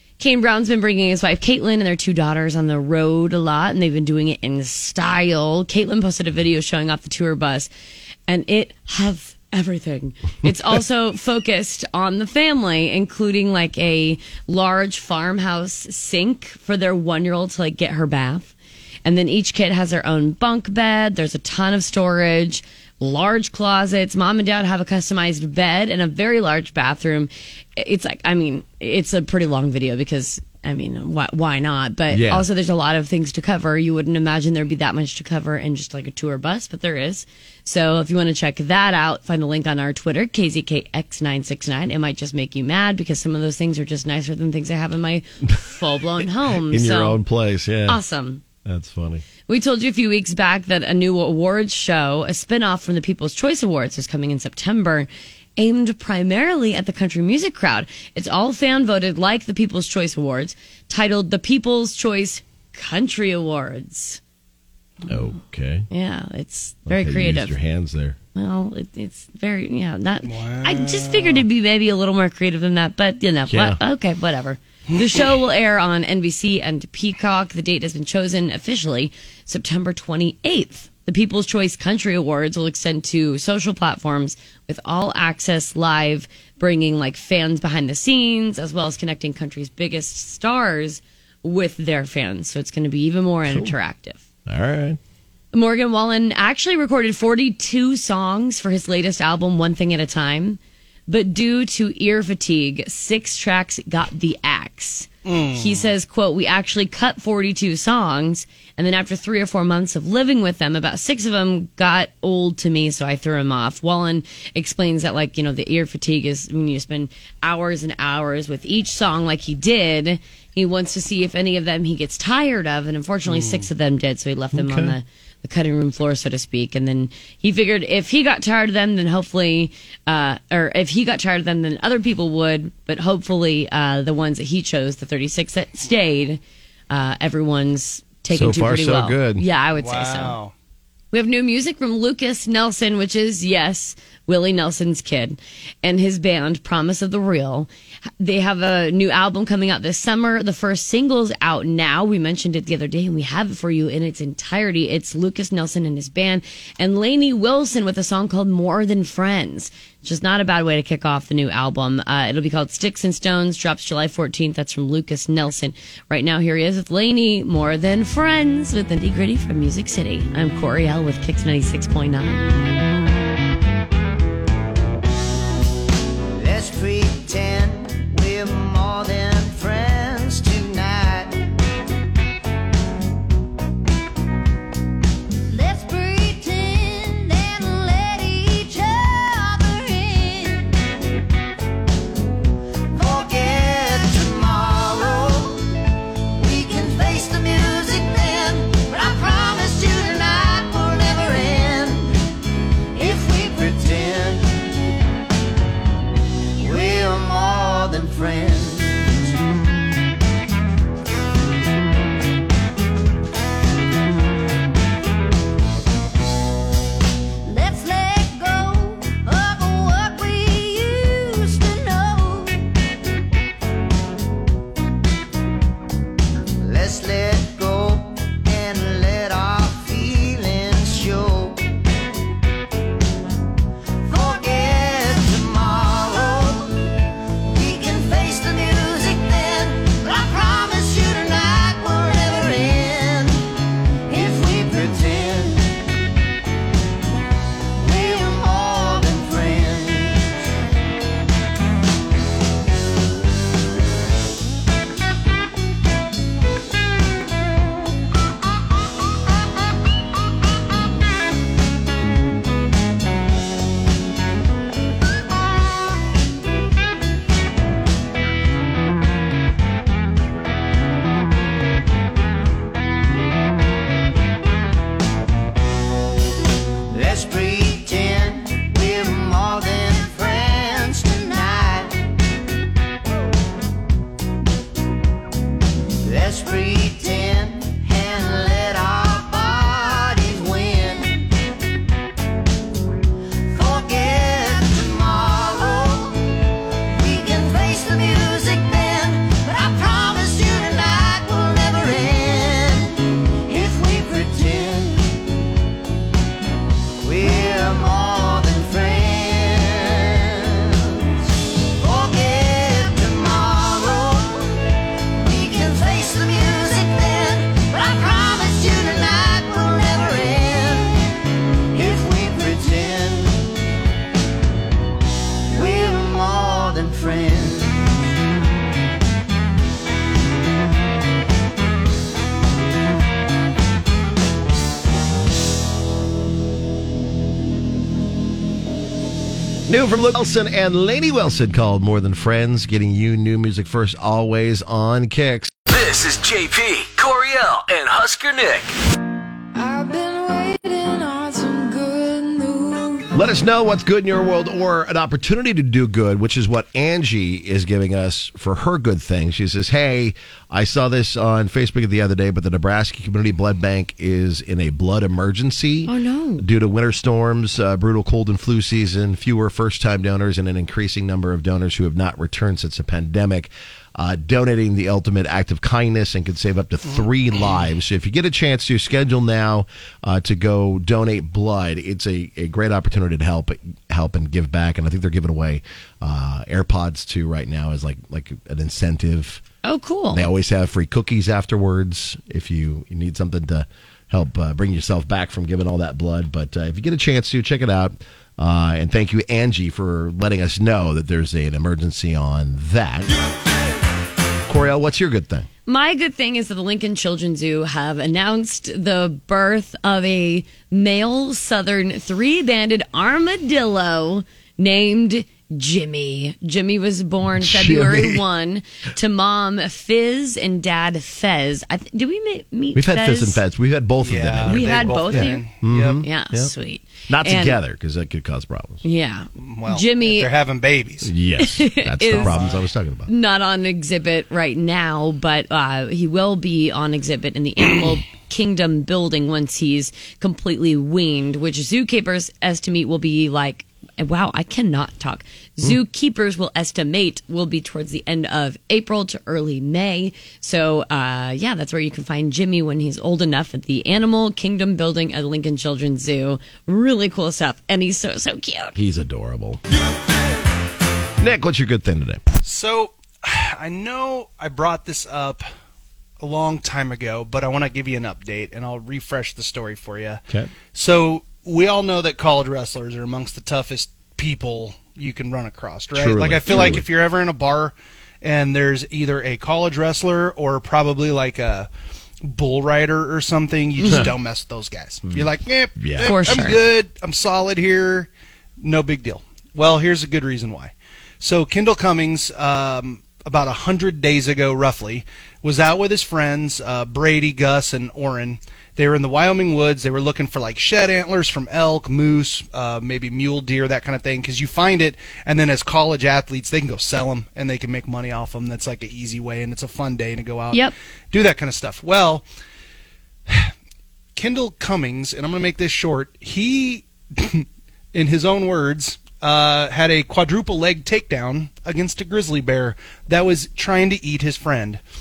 Kane Brown's been bringing his wife Caitlin and their two daughters on the road a lot, and they've been doing it in style. Caitlin posted a video showing off the tour bus, and it have everything. It's also focused on the family, including like a large farmhouse sink for their one year old to like get her bath. And then each kid has their own bunk bed. There's a ton of storage, large closets. Mom and dad have a customized bed and a very large bathroom. It's like, I mean, it's a pretty long video because, I mean, why, why not? But Yeah. also, there's a lot of things to cover. You wouldn't imagine there'd be that much to cover in just like a tour bus, but there is. So if you want to check that out, find the link on our Twitter, KZKX969. It might just make you mad because some of those things are just nicer than things I have in my full blown home. In so your own place, yeah. awesome. That's funny. We told you a few weeks back that a new awards show, a spinoff from the People's Choice Awards, is coming in September, aimed primarily at the country music crowd. It's all fan voted, like the People's Choice Awards, titled The People's Choice Country Awards. Okay. Yeah, it's very Okay, you used creative. your hands there. Well, it, it's very, yeah, not. I just figured it'd be maybe a little more creative than that, but you know, Yeah. what, okay, whatever. The show will air on NBC and Peacock. The date has been chosen officially September 28th. The People's Choice Country Awards will extend to social platforms with all access live, bringing like fans behind the scenes as well as connecting country's biggest stars with their fans. So it's going to be even more interactive. All right. Morgan Wallen actually recorded 42 songs for his latest album, One Thing at a Time. But due to ear fatigue, six tracks got the axe. He says, quote, we actually cut 42 songs. And then after three or four months of living with them, about six of them got old to me. So I threw them off. Wallen explains that like, you know, the ear fatigue is when you spend hours and hours with each song like he did. He wants to see if any of them he gets tired of. And unfortunately, six of them did. So he left them on the the cutting room floor, so to speak. And then he figured if he got tired of them, then hopefully, uh, or if he got tired of them, then other people would. But hopefully, uh, the ones that he chose, the 36 that stayed, uh, everyone's taken So to far, pretty so well. good. Yeah, I would say so. Wow. We have new music from Lucas Nelson, which is, yes, Willie Nelson's kid, and his band, Promise of the Real. They have a new album coming out this summer. The first single's out now. We mentioned it the other day, and we have it for you in its entirety. It's Lucas Nelson and his band, and Lainey Wilson with a song called More Than Friends which is not a bad way to kick off the new album. Uh, it'll be called Sticks and Stones, drops July 14th. That's from Lucas Nelson. Right now, here he is with Laney, More Than Friends, with Nitty Gritty from Music City. I'm Corey L. with Kicks 96.9. Let's pretend we're more than friends tonight. Let's pretend and let each other in. Forget tomorrow. We can face the music then. But I promise you tonight will never end if we pretend. We're more than friends. Let's let go of what we used to know. Let's let go and let our feelings show. Forget tomorrow. We can face the music then, but I promise you tonight will never end if we pretend we're more than friends. Let's pretend we're more than friends tonight. Let's pretend and let our bodies win. Forget tomorrow. We can face the music then, but I promise you tonight will never end if we pretend. We're more than friends. Forget tomorrow. We can face the music then. But I promise you tonight will never end if we pretend we're more than friends. New from Luke Wilson and Lady Wilson called More Than Friends, getting you new music first, always on Kicks. This is JP, Coriel, and Husker Nick. I've been waiting on some good news. Let us know what's good in your world or an opportunity to do good, which is what Angie is giving us for her good thing. She says, Hey, I saw this on Facebook the other day, but the Nebraska Community Blood Bank is in a blood emergency. Oh, no. Due to winter storms, uh, brutal cold and flu season, fewer first time donors, and an increasing number of donors who have not returned since the pandemic. Uh, donating the ultimate act of kindness and can save up to three lives. So if you get a chance to schedule now uh, to go donate blood, it's a, a great opportunity to help help and give back. And I think they're giving away uh, AirPods too right now as like like an incentive. Oh, cool. They always have free cookies afterwards if you, you need something to help uh, bring yourself back from giving all that blood. But uh, if you get a chance to, check it out. Uh, and thank you, Angie, for letting us know that there's an emergency on that. Coriel, what's your good thing? My good thing is that the Lincoln Children's Zoo have announced the birth of a male southern three banded armadillo named Jimmy. Jimmy was born February Jimmy. 1 to mom Fizz and dad Fez. I th- did we meet, meet We've had Fizz and Feds. We've had both of them. in We here. had both, of Yeah. you. Mhm. Yeah, Yep. sweet. Not And- together because that could cause problems. Yeah. Well, Jimmy if they're having babies. Yes, that's the Is- problems I was talking about. not on exhibit right now, but uh, he will be on exhibit in the Animal Kingdom building once he's completely weaned, which zookeepers estimate will be like. Wow, I cannot talk. Hmm. Zookeepers will estimate will be towards the end of April to early May. So, uh, yeah, that's where you can find Jimmy when he's old enough at the Animal Kingdom building at Lincoln Children's Zoo. Really cool stuff. And he's so, so cute. He's adorable. Nick, what's your good thing today? So, I know I brought this up a long time ago, but I want to give you an update and I'll refresh the story for you. Okay. So, we all know that college wrestlers are amongst the toughest people you can run across, right? Truly, like, I feel like truly. if you're ever in a bar and there's either a college wrestler or probably like a bull rider or something, you just don't mess with those guys. You're like, eh, Hmm. Yeah. eh, For I'm sure. good. I'm solid here. No big deal. Well, here's a good reason why. So Kendall Cummings, um, about a hundred days ago, roughly, was out with his friends uh, Brady, Gus, and Oren. They were in the Wyoming woods. They were looking for like shed antlers from elk, moose, uh, maybe mule deer, that kind of thing. Because you find it, and then as college athletes, they can go sell them and they can make money off them. That's like an easy way, and it's a fun day to go out, Yep. do that kind of stuff. Well, Kendall Cummings, and I'm going to make this short. He, in his own words, uh, had a quadruple leg takedown against a grizzly bear that was trying to eat his friend.